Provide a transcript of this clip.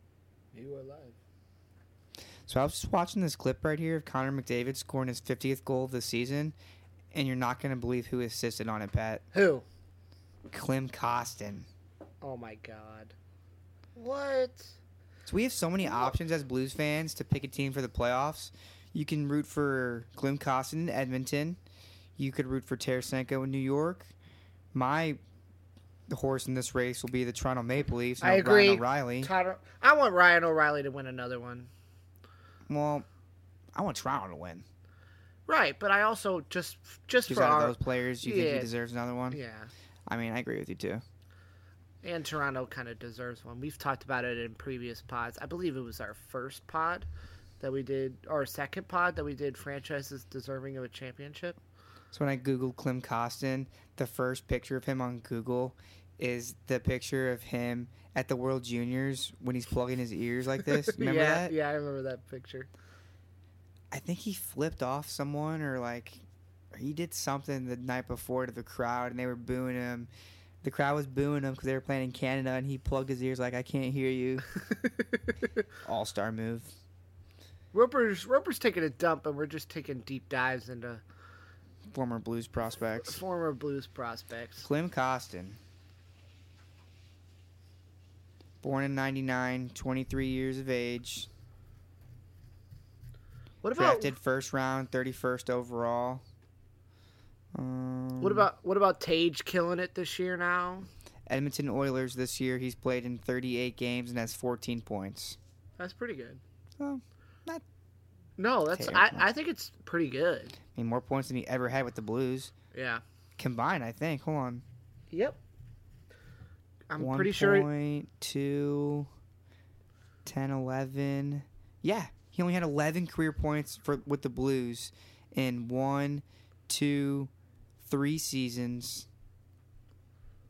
You are live. So I was just watching this clip right here of Connor McDavid scoring his 50th goal of the season, and you're not going to believe who assisted on it, Pat. Who? Clem Costin. Oh my god. What? So we have so many options as Blues fans to pick a team for the playoffs. You can root for Glim Costin in Edmonton. You could root for Tarasenko in New York. My horse in this race will be the Toronto Maple Leafs. I not agree. Ryan O'Reilly. Todd, I want Ryan O'Reilly to win another one. Well, I want Toronto to win. Right, but I also just just Just for out of our those players, you think Yeah. he deserves another one? yeah. I mean, I agree with you too. And Toronto kind of deserves one. We've talked about it in previous pods. I believe it was our first pod that we did, or second pod that we did franchises deserving of a championship. So when I googled Clem Costin, the first picture of him on Google is the picture of him at the World Juniors when he's plugging his ears like this. Remember yeah, that? Yeah, I remember that picture. I think he flipped off someone or like or he did something the night before to the crowd and they were booing him. The crowd was booing him because they were playing in Canada and he plugged his ears like I can't hear you. All star move. Roper's Roper's taking a dump, and we're just taking deep dives into Former Blues prospects. former Blues prospects. Clem Costin. Born in 99, 23 years of age. What about Drafted first round, 31st overall. Um, what about what about Tage killing it this year now? Edmonton Oilers this year? He's played in 38 games and has 14 points. That's pretty good. So, not No, that's Take your I, points. I think it's pretty good. I mean, more points than he ever had with the Blues Yeah. combined. I think. Hold on. Yep. I'm One pretty sure point, two, 10, 11. Yeah, he only had 11 career points for with the Blues in one, two, three seasons,